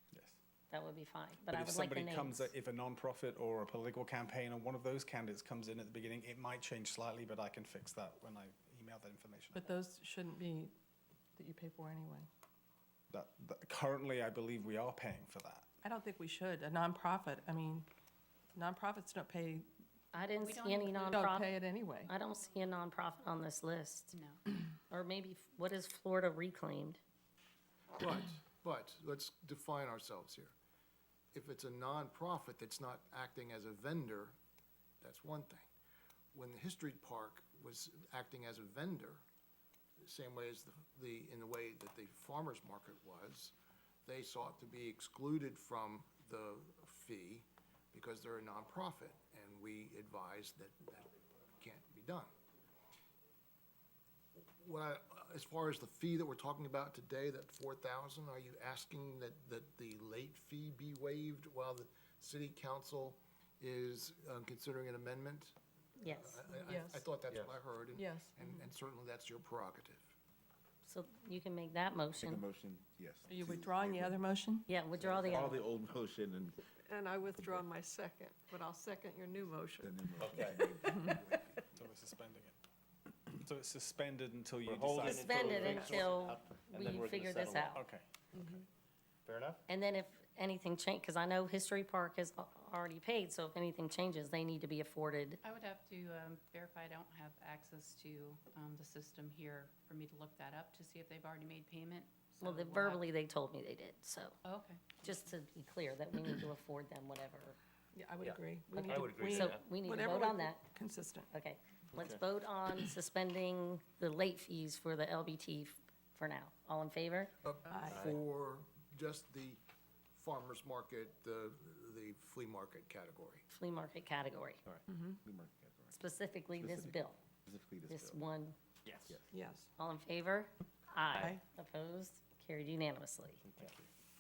Yes. That would be fine, but But I if would like the somebody names. comes, if a nonprofit or a political campaign or one of those candidates comes in at the beginning, it might change slightly, but I can fix that when I email that information. But those shouldn't be that you pay for anyway. That, that, currently, I believe we are paying for that. I don't think we should. A nonprofit, I mean, nonprofits don't pay, I didn't We see don't any include- don't nonprofit, pay it anyway. I don't see a nonprofit on this list. No. Or maybe, f- what is Florida reclaimed? But, but, let's define ourselves here. If it's a nonprofit that's not acting as a vendor, that's one thing. When the History Park was acting as a vendor, the same way as the, the, in the way that the farmer's market was, they sought to be excluded from the fee because they're a nonprofit, and we advised that that can't be done what I, uh, as far as the fee that we're talking about today, that four thousand, are you asking that, that the late fee be waived while the city council is um, considering an amendment? Yes, I- I- I Yes. thought that's what I heard. and- Yes. Mm-hmm. And, and certainly that's your prerogative. so you can make that Make a motion. motion, yes. Are you withdrawing the other motion? Yeah, withdraw the All other. the old motion and And I withdraw my second, but I'll second your new motion. the new motion. So we're suspending it. So it's suspended until you We're holding decide. it. Suspend it Until until we we figure something out, and then we're gonna figure this settle out. it. Okay. Fair enough? And then if anything change, because I know History Park has al- already paid, so if anything changes, they need to be afforded. I would have to um, verify, I don't have access to um, the system here for me to look that up to see if they've already made payment. Well, the- So we'll have- verbally, they told me they did, so, Oh, Okay. just to be clear, that we need to afford them whatever. Yeah, I would Yeah. agree. We need I to- would agree we- with So Yeah. we need to whatever vote we- on that. Consistent. Okay, let's vote on suspending the late fees for the LBT f- for now. All in favor? But Aye. For just the farmer's market, the, the flea market category. Flea market category, All right. We mark that, all right. specifically this Specific- bill, Oh. Specifically this this bill. one. Yes. Yes. All in favor? Aye. Aye. Opposed? Carried unanimously.